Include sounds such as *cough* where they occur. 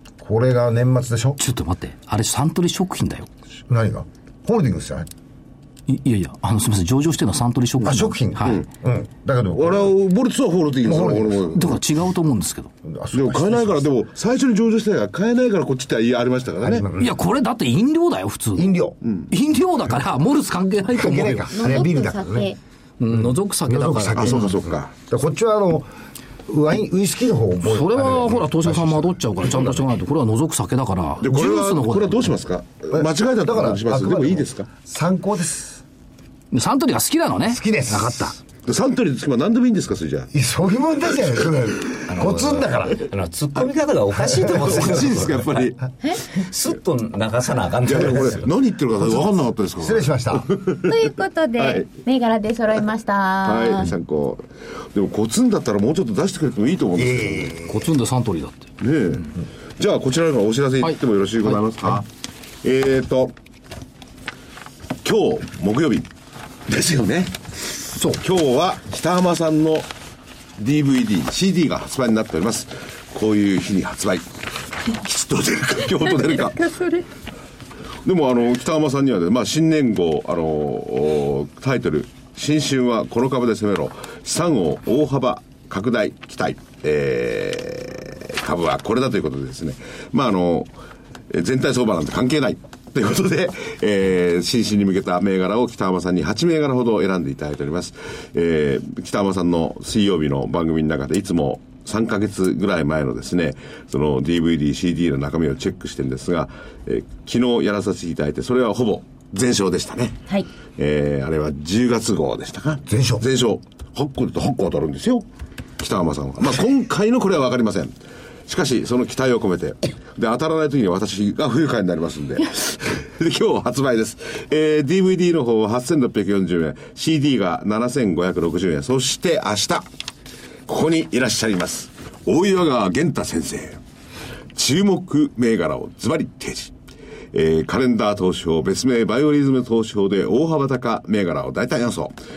これが年末でしょちょっと待って、あれサントリー食品だよ。何がホールディングスじゃないいいやいや、あの、すみません、上場してるのはサントリー食品。あ、食品。はい。うん。うんだけど、俺は、ボルツはホールディングスだホールディング俺スも。だから違うと思うんですけど。あでも買えないから、でも、最初に上場してたから、買えないからこっちって言いありましたからね。いや、これだって飲料だよ、普通。飲料。飲料だから、モルス関係ないと関思係なうよいか。。あれはビールだから酒、ね。うん、覗く酒だ覗かく酒ら。あ、そうか、そうか。だからこっちは、あの、ワイン、ウイスキーの方を覚えそれは、ほら、東東芝さん惑っちゃうから、ちゃんとしておかないと、これは覗く酒だから、ジで、ュこれースは、のこ方れはどうだしますか間違えたところにします。でもいいですか参考です。サントリーが好きなのね。好きです。わかった。でサントリーの隙間何でもいいんですか、それじゃあ。いや、そういう問題じゃない。そ *laughs* れ、コツンだから。あの突っ込み方がおかしいと思うんおかしいですか、やっよぱり。いスッと流さなあかんじゃや、なでいもこれです、よ何言ってるか分かんなかったですから。失礼しま *laughs* した。ということで、はい銘柄で揃いましたはい、参考。でも、コツンだったらもうちょっと出してくれてもいいと思うんですけどね。コツンでサントリーだって。ねえ、じゃあこちらのお知らせに行ってもよろしいございますか、えーと今日木曜日ですよねそう今日は北浜さんの DVDCD が発売になっておりますこういう日に発 *laughs* 売吉と出るか京と出るかでもあの北浜さんにはね、まあ、新年号あのおタイトル「新春はこの株で攻めろ資産を大幅拡大期待」えー株はこれだということでですねまああのえー全体相場なんて関係ないということで、えー新春に向けた銘柄を北浜さんに8銘柄ほど選んでいただいております、えー北浜さんの水曜日の番組の中でいつも3ヶ月ぐらい前のですね、その DVD、CD の中身をチェックしてるんですが、えー昨日やらさせていただいて、それはほぼ全勝でしたね。はいえーあれは10月号でしたか全勝全勝。8個と8個当たるんですよ。北浜さん *laughs* は。まあ、今回のこれはわかりません。しかし、その期待を込めて。で、当たらない時には私が不愉快にな *laughs* りますんで。で、今日発売です。えー DVD の方は8640円、CD が7560円、そして明日、ここにいらっしゃいます。大岩川玄太先生。注目銘柄をズバリ提示。えーカレンダー東証、別名バイオリズム東証で大幅高銘柄を大体予想。